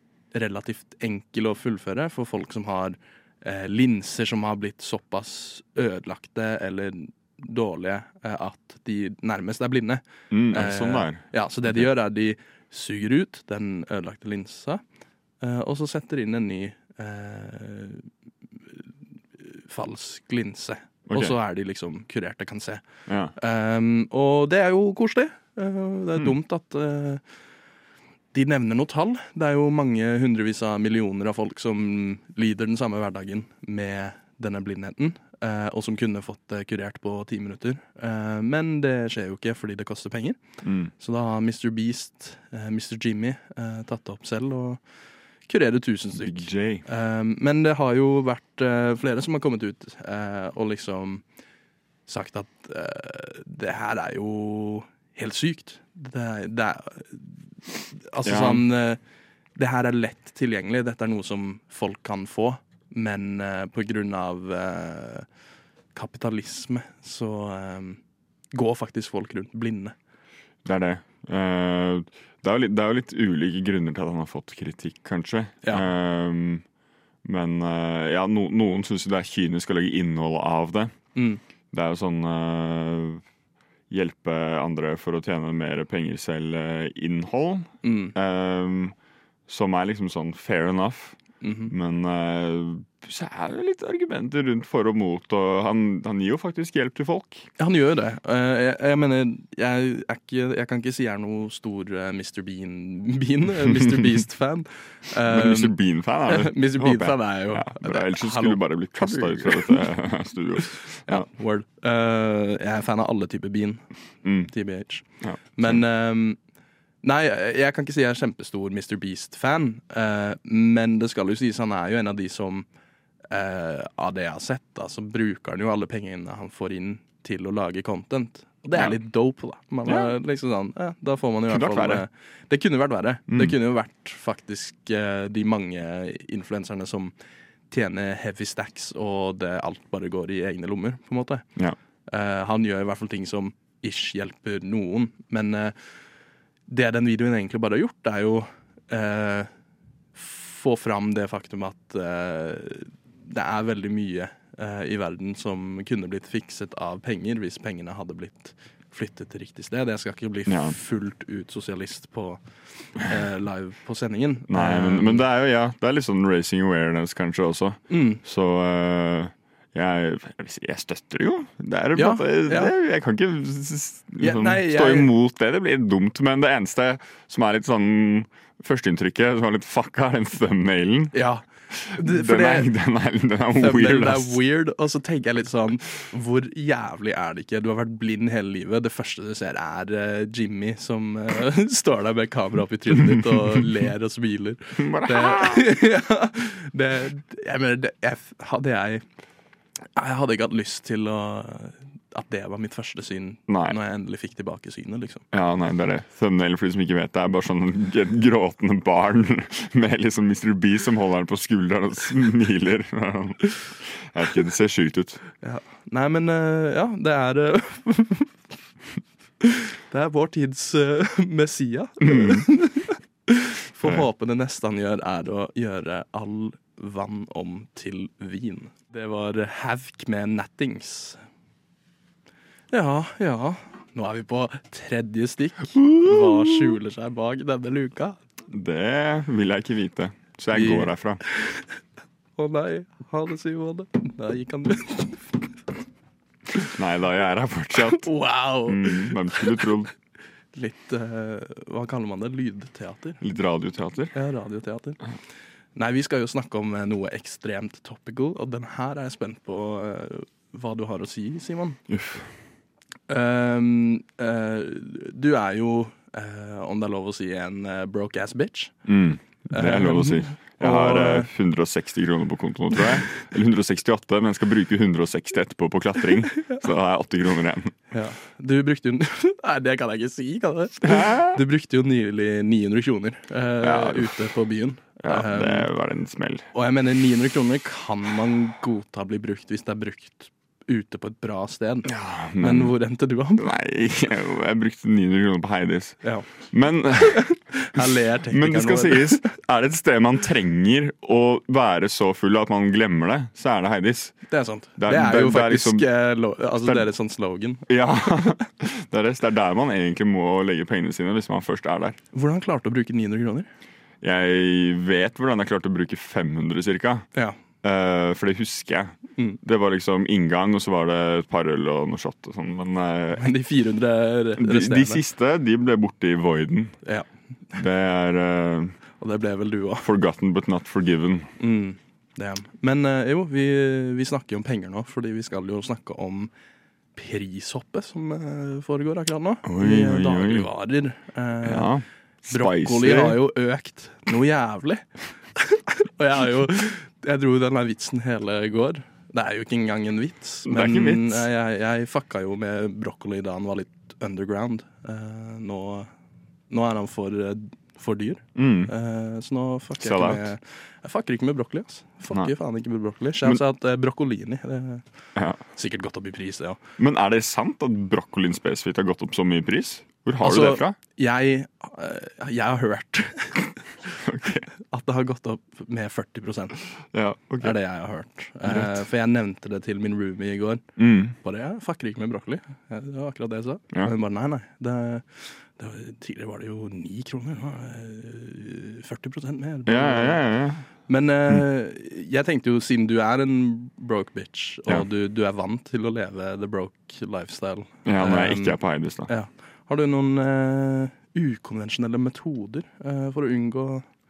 relativt enkel å fullføre for folk som har eh, linser som har blitt såpass ødelagte eller dårlige eh, at de nærmest er blinde. Mm, er sånn det er. Ja, Så det de gjør, er de suger ut den ødelagte linsa, eh, og så setter de inn en ny eh, falsk linse. Og så er de liksom kurerte, kan se. Ja. Um, og det er jo koselig. Det er Mm. dumt at uh, de nevner noe tall. Det er jo mange hundrevis av millioner av folk som lider den samme hverdagen med denne blindheten, og som kunne fått det kurert på ti minutter. Uh, men det skjer jo ikke fordi det koster penger. Mm. Så da har Mr. Beast, Mr. Jimmy, tatt det opp selv og kurerer tusen Big stykk. J. Men det har jo vært flere som har kommet ut og liksom sagt at det her er jo helt sykt. Det, det er Altså Ja. sånn Det her er lett tilgjengelig. Dette er noe som folk kan få, men på grunn av uh, kapitalisme så um, går faktisk folk rundt blinde. Det er det. Eh, det, er litt, det er jo litt ulike grunner til at han har fått kritikk, kanskje. Ja. Eh, men eh, ja, no, noen syns jo det er kynisk å legge innhold av det. Mm. Det er jo sånn eh, Hjelpe andre for å tjene mer penger selv-innhold. Mm. som er liksom sånn fair enough. Mhm. Men uh, så er det litt argumenter rundt for og mot, og han, han gir jo faktisk hjelp til folk. Han gjør jo det. Uh, Jeg, jeg mener, jeg, ikke, jeg kan ikke si jeg er noe stor uh, Mr. Bean, Bean eh, Mr. Beast-fan. Men Mr. Bean-fan er du? Mr. Bean-fan er jeg jo. Ja, bra. Ellers skulle du bare blitt kasta ut fra dette studioet. Ja, word. Eh, jeg er fan av alle typer Bean. Mm. TBH. Ja. Men Nei, jeg kan ikke si jeg er kjempestor Mr. Beast-fan, eh, men det skal jo sies han er jo en av de som eh, Av det jeg har sett, da, så bruker han jo alle pengene han får inn til å lage content. Og det er litt dope, da. Man Ja. er liksom sånn, ja, da får man i Kunne hvert fall eh, Det kunne vært verre. Mm. Det kunne jo vært faktisk eh, de mange influenserne som tjener heavy stacks, og det alt bare går i egne lommer, på en måte. Ja. Eh, han gjør i hvert fall ting som ish hjelper noen, men eh, det den videoen egentlig bare har gjort, er jo eh, få fram det faktum at eh, det er veldig mye eh, i verden som kunne blitt fikset av penger hvis pengene hadde blitt flyttet til riktig sted. Jeg skal ikke bli fullt ut sosialist på eh, live på sendingen. Nei, men, men det er jo ja, det er litt sånn racing awareness kanskje også. Mm. Så eh, jeg, jeg, støtter det jo. Det er, Ja, ja. det, jeg kan ikke s- Ja, liksom, nei, stå jeg- imot det. Det blir dumt. Men det eneste som er litt sånn Førsteinntrykket som er litt fucka, er den thumbnailen. Ja. Det, Den er, det, den er, den er Thumbnail weird, er weird, og så tenker jeg litt sånn Hvor jævlig er det ikke? Du har vært blind hele livet. Det første du ser, er uh, Jimmy som uh, står der med kamera opp i trynet ditt og ler og smiler. Det, ja, det, jeg mener, det, jeg, hadde jeg Jeg hadde ikke hatt lyst til å at det var mitt første syn Nei. når jeg endelig fikk tilbake synet. liksom. Ja, nei, det er det. Thumbnail for de som ikke vet det, er bare sånn et gråtende barn med liksom Mr. B som holder den på skulderen og smiler. Jeg vet ikke, Det ser sjukt ut. Ja. Nei, men eh, ja, det er eh, Det er vår tids uh, Messia. Får håpe det neste han gjør, er å gjøre all vann om til vin. Det var Havk med Nattings. Ja, ja. Nå er vi på tredje stikk. Hva skjuler seg bak denne luka? Det vil jeg ikke vite, så jeg går herfra. Å nei, ha det, Simon. Da gikk han ut. Nei da, jeg er her fortsatt. Wow! Mm, hvem skulle trodd? Litt uh, Hva kaller man det? Lydteater? Litt radioteater. Ja, radioteater. Nei, vi skal jo snakke om eh, noe ekstremt topical, og den her er jeg spent på uh, hva du har å si, Simon. Uff. Um, uh, du er jo, uh, om det er lov å si, en broke ass bitch. Mm, det er lov å si. Jeg har eh, 160 kroner på kontoen, tror jeg. Eller 168, men jeg skal bruke 160 etterpå på klatring. Så da har jeg 80 kroner igjen. Ja. Du brukte jo Nei, det kan jeg ikke si, kan jeg? Du brukte jo nylig 900 kroner eh, Ja. ute på byen. Ja, det Um, var en smell. Og jeg mener 900 kroner kan man godta bli brukt hvis det er brukt ute på et bra sted. Men hvor endte du opp? Nei, jeg, jeg brukte 900 kroner på Heidis. Ja. Men, ler men det skal sies, er det et sted man trenger å være så full at man glemmer det, så er det Heidis. Det er sant. Det Det er- er, det- jo det er faktisk liksom- eh, altså, det er- er et sånt slogan. Ja, det er, det. er der man egentlig må legge pengene sine hvis man først er der. Hvordan klarte du å bruke 900 kroner? Jeg vet hvordan jeg klarte å bruke 500 cirka. Ja. Eh, for det husker jeg. Mm. Det var liksom inngang, og så var det et par øl og noe shot og sånt, Men uh, de 400 restene de, de siste, de ble borte i voiden. Ja. Det er uh, Og det ble vel du òg. forgotten but not forgiven. Mm. Men jo, vi, vi snakker jo om penger nå, fordi vi skal jo snakke om prishoppet som foregår akkurat nå. Oi, I oi, dagligvarer. Ja. Brokkoli har jo økt noe jævlig. og jeg har jo Jeg dro den der vitsen hele går. Det er jo ikke engang en vits. Men vits. jeg, jeg fucka jo med brokkoli da han var litt underground. Uh, nå, nå er han for, eh, for dyr. Mm. Uh, så nå fucker jeg ikke med Jeg fucker ikke med brokkoli. Fucker Nei. Faen ikke med brokkoli. Shout at uh, brokkolini. Det er Ja. sikkert gått opp i pris, det ja. Men er det sant at brokkolien spesifikt har gått opp så mye i pris? Hvor har Altså, du det fra? Jeg, jeg har hørt at det har gått opp med 40 Ja, okay. Er det jeg har hørt. Eh, for jeg nevnte det til min roomie i går. Mm. Bare jeg fucker ikke med brokkoli. Det var akkurat det jeg sa. Ja. Og hun bare nei, nei. Det, det var, tidligere var det jo ni kroner. Nå er det 40% mer. Ja, ja, ja, ja. Men eh, jeg tenkte jo, siden du er en broke bitch, og du, du er vant til å leve the broke lifestyle ja når jeg Um, ikke er på Eidus, da. ja. Har du noen eh, ukonvensjonelle metoder eh, for å unngå